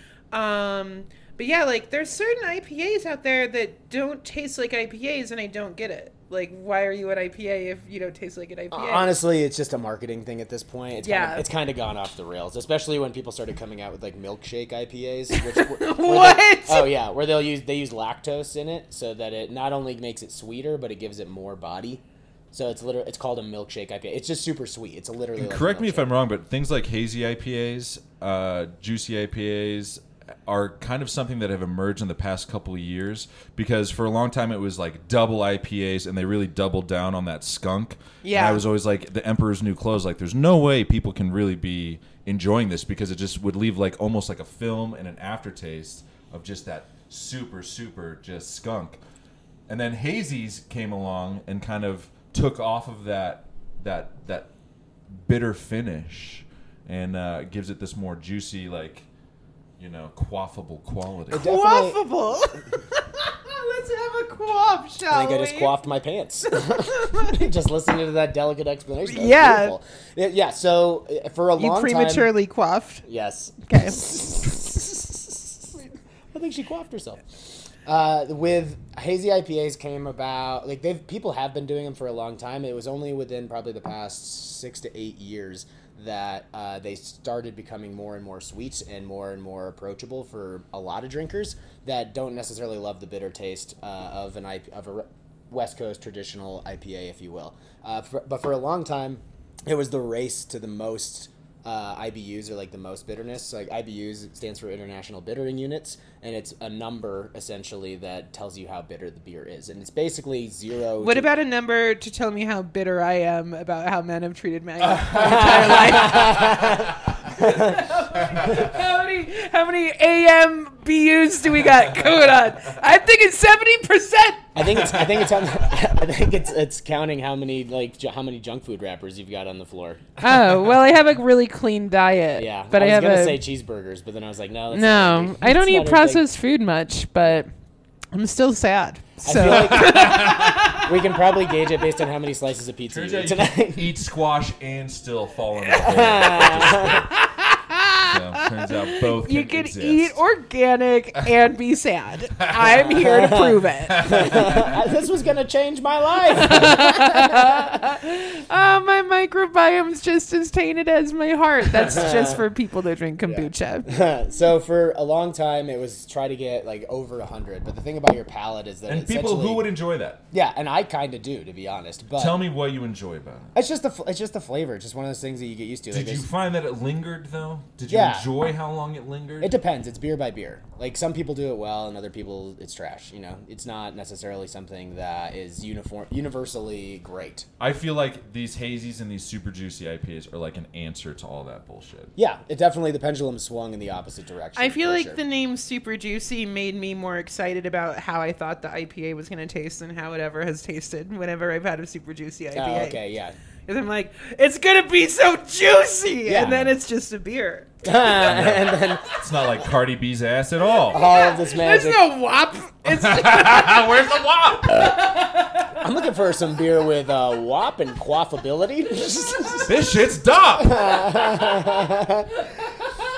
Um, but yeah, like, there's certain IPAs out there that don't taste like IPAs and I don't get it. Like, why are you an IPA if you don't taste like an IPA? Honestly, it's just a marketing thing at this point. It's kind Yeah. of, it's kind of gone off the rails, especially when people started coming out with like milkshake IPAs. Which were, where they- What? oh yeah, where they'll use they use lactose in it so that it not only makes it sweeter but it gives it more body. So it's literally it's called a milkshake IPA. It's just super sweet. It's literally like a Correct me if milkshake. I'm wrong, but things like hazy IPAs, uh, juicy IPAs are kind of something that have emerged in the past couple of years because for a long time it was like double IPAs and they really doubled down on that skunk. Yeah. And I was always like the emperor's new clothes like there's no way people can really be enjoying this because it just would leave like almost like a film and an aftertaste of just that super super just skunk. And then hazies came along and kind of took off of that that that bitter finish and uh, gives it this more juicy, like you know, quaffable quality. It definitely- Quaffable. Let's have a quaff, shall I think we? I just quaffed my pants. just listening to that delicate explanation. That was Yeah. beautiful. Yeah. Yeah. So uh, for a You long time, prematurely quaffed. Yes. Okay. I think she quaffed herself. Uh, with hazy IPAs came about like they've people have been doing them for a long time. It was only within probably the past six to eight years that uh, they started becoming more and more sweet and more and more approachable for a lot of drinkers that don't necessarily love the bitter taste uh, of an IP, of a re- West Coast traditional IPA, if you will. Uh, for, but for a long time, it was the race to the most uh, IBUs or like the most bitterness. So, like IBUs stands for International Bittering Units, and it's a number essentially that tells you how bitter the beer is, and it's basically zero. What to- about a number to tell me how bitter I am about how men have treated me my entire life? how many how many AM BUs do we got going on? I think it's seventy percent. I think it's I think it's on, I think it's it's counting how many like ju- how many junk food wrappers you've got on the floor. Oh well, I have a really clean diet. Yeah, but I, I was have gonna a say cheeseburgers, but then I was like, no, that's no. not really- I don't that's eat not a big- processed food much, but I'm still sad. I So. feel like- we can probably gauge it based on how many slices of pizza Turns you out eat you can tonight. eat squash and still fall in the hole. Just- so, Turns out both You can can exist. eat organic and be sad. I'm here to prove it. this was gonna change my life. Oh, my microbiome's just as tainted as my heart. That's just for people that drink kombucha. so for a long time, it was try to get like over hundred. But the thing about your palate is that and people who essentially- would enjoy that. yeah, and I kind of do to be honest. But Tell me what you enjoy about it. it's just the fl- it's just the flavor. It's just one of those things that you get used to. Like, Did you it's- find that it lingered though? Did you Yeah. enjoy how long it lingered? It depends. It's beer by beer. Like some people do it well, and other people it's trash. You know, it's not necessarily something that is uniform, universally great. I feel like these hazies and these super juicy IPAs are like an answer to all that bullshit. Yeah, it definitely the pendulum swung in the opposite direction. I feel for like sure. the name Super Juicy made me more excited about how I thought the IPA was going to taste than how it ever has tasted whenever I've had a Super Juicy IPA. Oh, okay, yeah. Because I'm like, it's going to be so juicy! Yeah. And then it's just a beer. and then It's not like Cardi B's ass at all. all of this magic. There's no wop. It's Ah, Where's the wop? I'm looking for some beer with uh, wop and quaffability. This shit's dop.